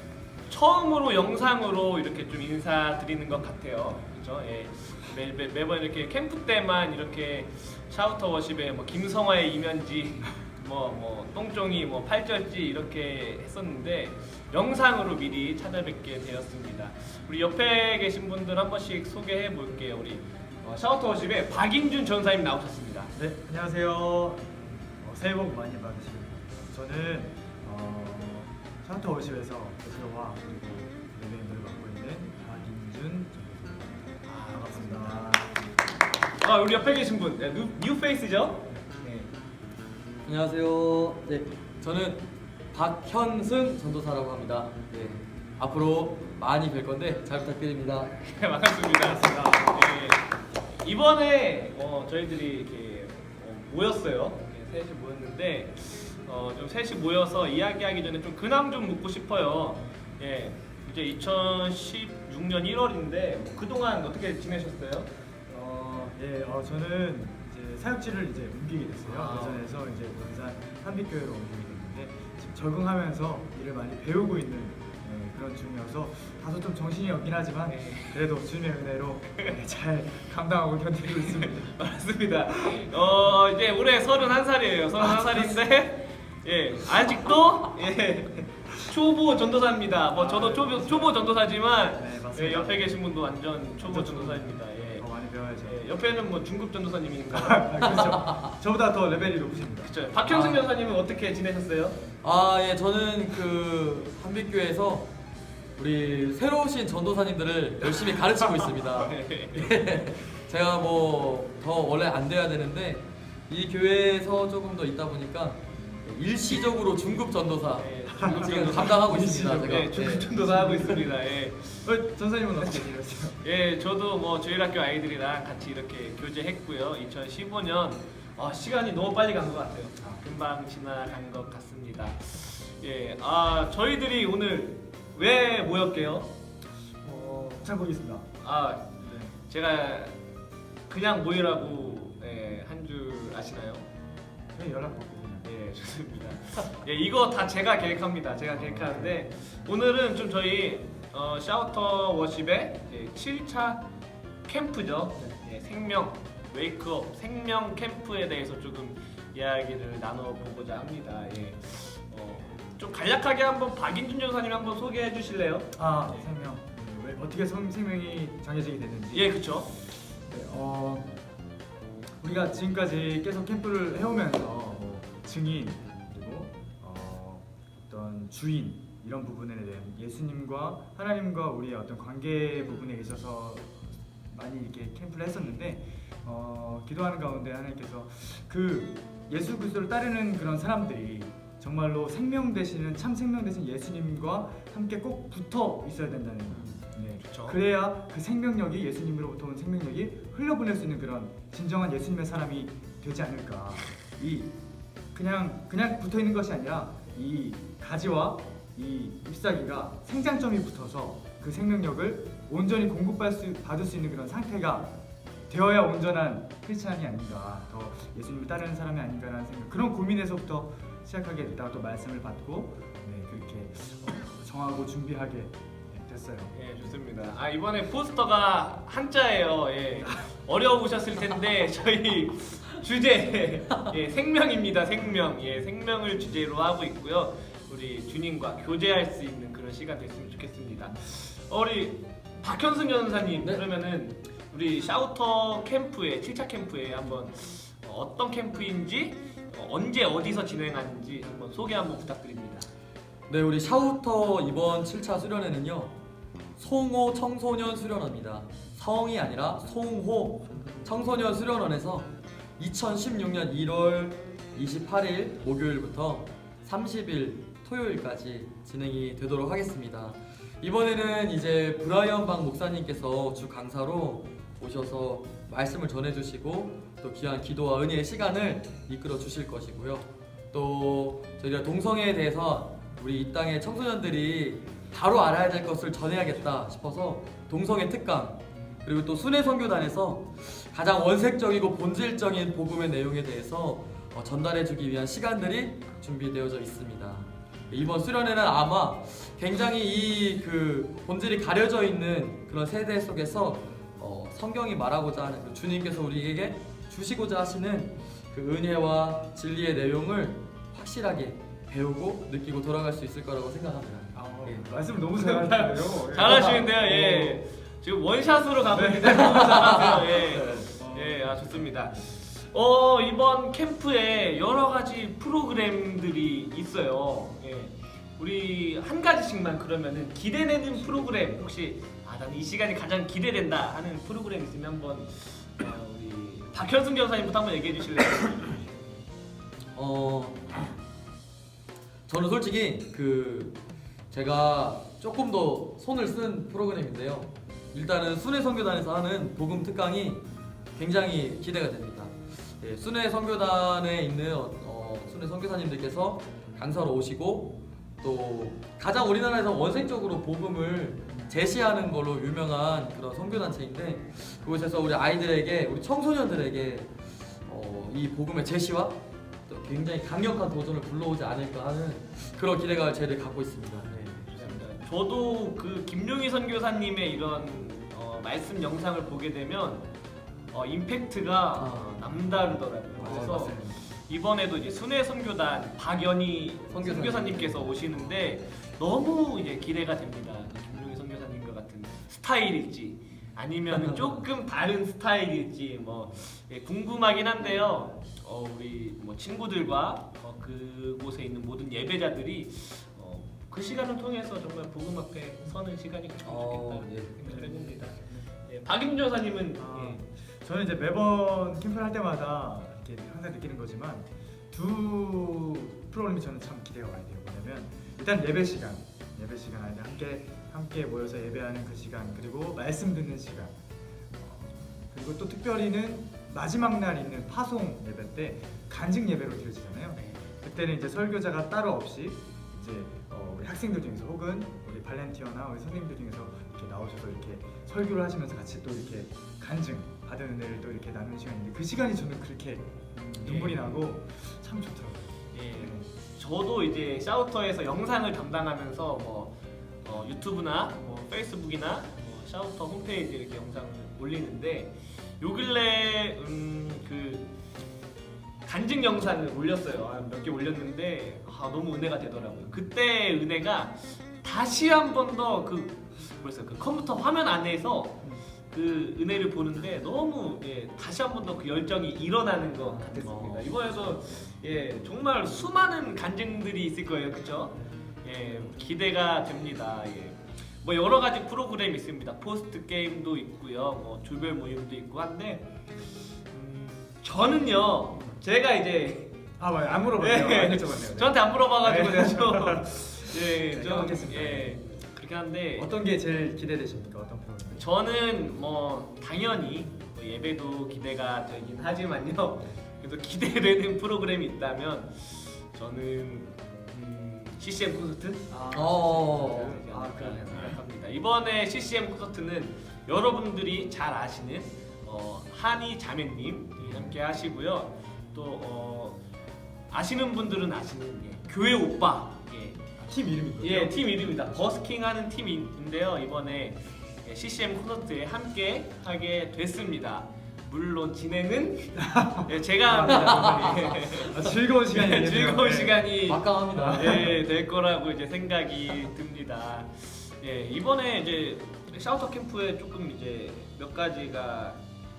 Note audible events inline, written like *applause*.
처음으로 영상으로 이렇게 좀 인사드리는 것 같아요. 그죠? 예. 매, 매, 매번 이렇게 캠프 때만 이렇게 샤우터 워십에 뭐 김성화의 이면지 뭐, 뭐, 똥종이 뭐, 팔절지 이렇게 했었는데 영상으로 미리 찾아뵙게 되었습니다. 우리 옆에 계신 분들 한 번씩 소개해 볼게요. 우리 어, 샤우터 워십에 박인준 전사님 나오셨습니다. 네, 안녕하세요. 어, 새해 복 많이 받으시고 저는 어, 샤우터 워십에서 대표와 그리고 예배임을 맡고 있는 박인준 전도사입니다. 아, 반갑습니다. 아, 우리 옆에 계신 분, 네, 뉴, 뉴 페이스죠? 네. 안녕하세요. 네, 저는 박현승 전도사라고 합니다. 네, 앞으로 많이 뵐 건데 잘 부탁드립니다. 네, 반갑습니다. 네, 이번에 어, 저희들이 이렇게 어, 모였어요. 이렇게 셋이 모였는데 어, 좀 셋이 모여서 이야기하기 전에 좀 근황 좀 묻고 싶어요. 예, 이제 2016년 1월인데 뭐 그동안 어떻게 지내셨어요? 어, 예, 어, 저는 이제 사역지를 이제 옮기게 됐어요. 아. 대전에서 이제 군산 한빛교회로 옮기게 됐는데 지금 적응하면서 일을 많이 배우고 있는 예, 그런 중이어서 다소 좀 정신이 없긴 하지만 네. 그래도 주님의 은혜로 예, 잘 감당하고 견디고 있습니다. *laughs* 맞습니다. 어, 이제 올해 31살이에요. 31살인데 예, 아직도 예, 초보 전도사입니다. 뭐 저도 초보, 초보 전도사지만 네, 맞습니다. 예, 옆에 계신 분도 완전 초보 완전 전도사입니다. 예. 더 많이 배워야죠. 예, 옆에는 뭐 중급 전도사님이니까. 아, *laughs* 그렇죠. 저보다 더 레벨이 높으십니다. 그렇죠. 박형승 아. 전사님은 어떻게 지내셨어요? 아, 예, 저는 그 한빛교회에서 우리 새로 오신 전도사님들을 열심히 가르치고 있습니다. *laughs* 예, 제가 뭐 더 원래 안 돼야 되는데 이 교회에서 조금 더 있다 보니까 일시적으로 중급 전도사 예, 중급 지금 감당하고 있습니다. 제가. 예, 중급 전도사 하고 있습니다. 예. 어, 전사님은 어떻게 지내셨어요? 예, 저도 뭐 주일학교 아이들이랑 같이 이렇게 교제했고요. 2015년 아, 시간이 너무 빨리 간 것 같아요. 아, 금방 지나간 것 같습니다. 예, 아 저희들이 오늘 왜 모였게요? 어, 잘 보겠습니다. 아, 네. 제가 그냥 모이라고 예, 한줄 아시나요? 저희 연락 받고 그냥. 예, 좋습니다. 예, 이거 다 제가 계획합니다. 제가 계획하는데 오늘은 좀 저희 어, 샤우터 워십의 이제 7차 캠프죠. 예, 생명 웨이크업 생명 캠프에 대해서 조금 이야기를 나눠보고자 합니다. 예. 어, 좀 간략하게 한번 박인준 전사님 한번 소개해 주실래요? 아, 생명. 네, 왜 어떻게 성, 생명이 정해지게 됐는지. 예, 그렇죠. 네, 어, 우리가 지금까지 계속 캠프를 해오면서 뭐 증인 그리고 어, 어떤 주인 이런 부분에 대한 예수님과 하나님과 우리의 어떤 관계 부분에 있어서 많이 이렇게 캠프를 했었는데 어, 기도하는 가운데 하나님께서 그 예수 그리스도를 따르는 그런 사람들이 정말로 생명 되시는 참 생명 되신 예수님과 함께 꼭 붙어 있어야 된다는 네. 그렇죠. 그래야 그 생명력이 예수님으로부터 온 생명력이 흘러보낼 수 있는 그런 진정한 예수님의 사람이 되지 않을까. 이 그냥 그냥 붙어 있는 것이 아니라 이 가지와 이 잎사귀가 생장점이 붙어서 그 생명력을 온전히 공급받을 수, 받을 수 있는 그런 상태가 되어야 온전한 크리스찬이 아닌가, 더 예수님을 따르는 사람이 아닌가라는 생각. 그런 고민에서부터 시작하게 됐다가 또 말씀을 받고 네, 그렇게 어, 정하고 준비하게 네, 됐어요. 예, 좋습니다. 아 이번에 포스터가 한자예요. 예. 어려우셨을 텐데 저희 주제 예, 생명입니다. 생명. 예, 생명을 주제로 하고 있고요. 우리 주님과 교제할 수 있는 그런 시간 됐으면 좋겠습니다. 어, 우리 박현승 전사님 네. 그러면은 우리 샤우터 캠프에 7차 캠프에 한번 어, 어떤 캠프인지 어, 언제 어디서 진행하는지 한번 소개 한번 부탁드립니다. 네, 우리 샤우터 이번 7차 수련회는요. 송호 청소년 수련원입니다. 성이 아니라 송호 청소년 수련원에서 2016년 1월 28일 목요일부터 30일 토요일까지 진행이 되도록 하겠습니다. 이번에는 이제 브라이언 박 목사님께서 주 강사로 오셔서 말씀을 전해주시고 또 귀한 기도와 은혜의 시간을 이끌어 주실 것이고요. 또 저희가 동성애에 대해서 우리 이 땅의 청소년들이 바로 알아야 될 것을 전해야겠다 싶어서 동성애 특강 그리고 또 순회 선교단에서 가장 원색적이고 본질적인 복음의 내용에 대해서 어, 전달해주기 위한 시간들이 준비되어져 있습니다. 이번 수련회는 아마 굉장히 이 그 본질이 가려져 있는 그런 세대 속에서 어, 성경이 말하고자 하는 그 주님께서 우리에게 주시고자 하시는 그 은혜와 진리의 내용을 확실하게 배우고 느끼고 돌아갈 수 있을 거라고 생각합니다. 아, 예. 말씀 너무 잘하시네요. 잘하시는데요. 예. 지금 원샷으로 가고 있는데 너무 잘하세요. *laughs* 예. 어. 예, 아 좋습니다. 어 이번 캠프에 여러 가지 프로그램들이 있어요. 예. 우리 한 가지씩만 그러면은 기대되는 프로그램 혹시 아 나는 이 시간이 가장 기대된다 하는 프로그램 있으면 한번 어, 우리 박현승 교사님부터 한번 얘기해 주실래요? *coughs* 어 저는 솔직히 그 제가 조금 더 손을 쓴 프로그램인데요. 일단은 순회 선교단에서 하는 복음 특강이 굉장히 기대가 됩니다. 예, 순회 선교단에 있는 어, 어, 순회 선교사님들께서 강사로 오시고 또 가장 우리나라에서 원색적으로 복음을 제시하는 걸로 유명한 그런 선교단체인데 그곳에서 우리 아이들에게 우리 청소년들에게 어, 이 복음의 제시와 또 굉장히 강력한 도전을 불러오지 않을까 하는 그런 기대가 저희를 갖고 있습니다. 네. 저도 그 김용희 선교사님의 이런 어, 말씀 영상을 보게 되면 어, 임팩트가 어, 남다르더라고요. 그래서. 이번에도 이제 순회 선교단 박연희 선교사님. 선교사님께서 오시는데 너무 이제 기대가 됩니다. 김용희 선교사님과 같은 스타일일지 아니면 *laughs* 조금 다른 스타일일지 뭐 예, 궁금하긴 한데요. 어, 우리 뭐 친구들과 어, 그곳에 있는 모든 예배자들이 어, 그 시간을 통해서 정말 복음 앞에 서는 시간이 갔으면 어, 좋겠다 예. 생각을 해봅니다. 예, 박임 조사님은 아, 예, 저는 이제 매번 캠프를 할 때마다 이렇게 항상 느끼는 거지만 두 프로그램이 저는 참 기대가 많이 돼요. 뭐냐면 일단 예배 시간, 예배 시간 안에 함께 함께 모여서 예배하는 그 시간 그리고 말씀 듣는 시간 어, 그리고 또 특별히는 마지막 날 있는 파송 예배 때 간증 예배로 드려지잖아요. 네. 그때는 이제 설교자가 따로 없이 이제 어, 우리 학생들 중에서 혹은 우리 발렌티어나 우리 선생님들 중에서 이렇게 나오셔서 이렇게 설교를 하시면서 같이 또 이렇게 간증 받은 은혜를 또 이렇게 나누는 시간인데 그 시간이 저는 그렇게 눈물이 예. 나고 참 좋더라고요. 예, 네. 저도 이제 샤우터에서 영상을 담당하면서 뭐 어, 유튜브나 뭐 페이스북이나 뭐 샤우터 홈페이지에 이렇게 영상을 올리는데 요 근래 음, 그 간증 영상을 올렸어요. 몇 개 올렸는데 아, 너무 은혜가 되더라고요. 그때 은혜가 다시 한 번 더 그 뭐였어요? 그 컴퓨터 화면 안에서 그 은혜를 보는데 너무 예, 다시 한 번 더 그 열정이 일어나는 것 같았습니다. 어. 이번에도 예, 정말 수많은 간증들이 있을 거예요, 그렇죠? 예, 기대가 됩니다. 예. 뭐 여러 가지 프로그램이 있습니다. 포스트 게임도 있고요, 뭐 조별 모임도 있고 한데 음, 저는요, 제가 이제 아 맞아요. 안 물어봤네요. 예. 안 여쭤봤네요. 저한테 안 물어봐가지고 네. 내가 좀 *laughs* 예, 네, 좀. 예, 그렇게 한데 어떤 게 제일 기대되십니까? 어떤 프로그램? 저는 뭐 당연히 뭐 예배도 기대가 되긴 하지만요. 그래도 기대되는 *laughs* 프로그램이 있다면 저는 음, CCM 콘서트 아, 어. 아 그러네요. 생각합니다. 이번에 CCM 콘서트는 여러분들이 잘 아시는 어, 한이 자매님 함께 하시고요. 또 어, 아시는 분들은 아시는 예, 교회 오빠 팀 이름이거든요. 예, 팀 이름입니다. 버스킹하는 팀인데요. 이번에 예, CCM 콘서트에 함께 하게 됐습니다. 물론 진행은 *laughs* 예, 제가 합니다. 예. 아, 즐거운 시간이네요. 예, 즐거운 네. 시간이 막강합니다. 예, 될 거라고 이제 생각이 듭니다. 예, 이번에 이제 샤우터 캠프에 조금 이제 몇 가지가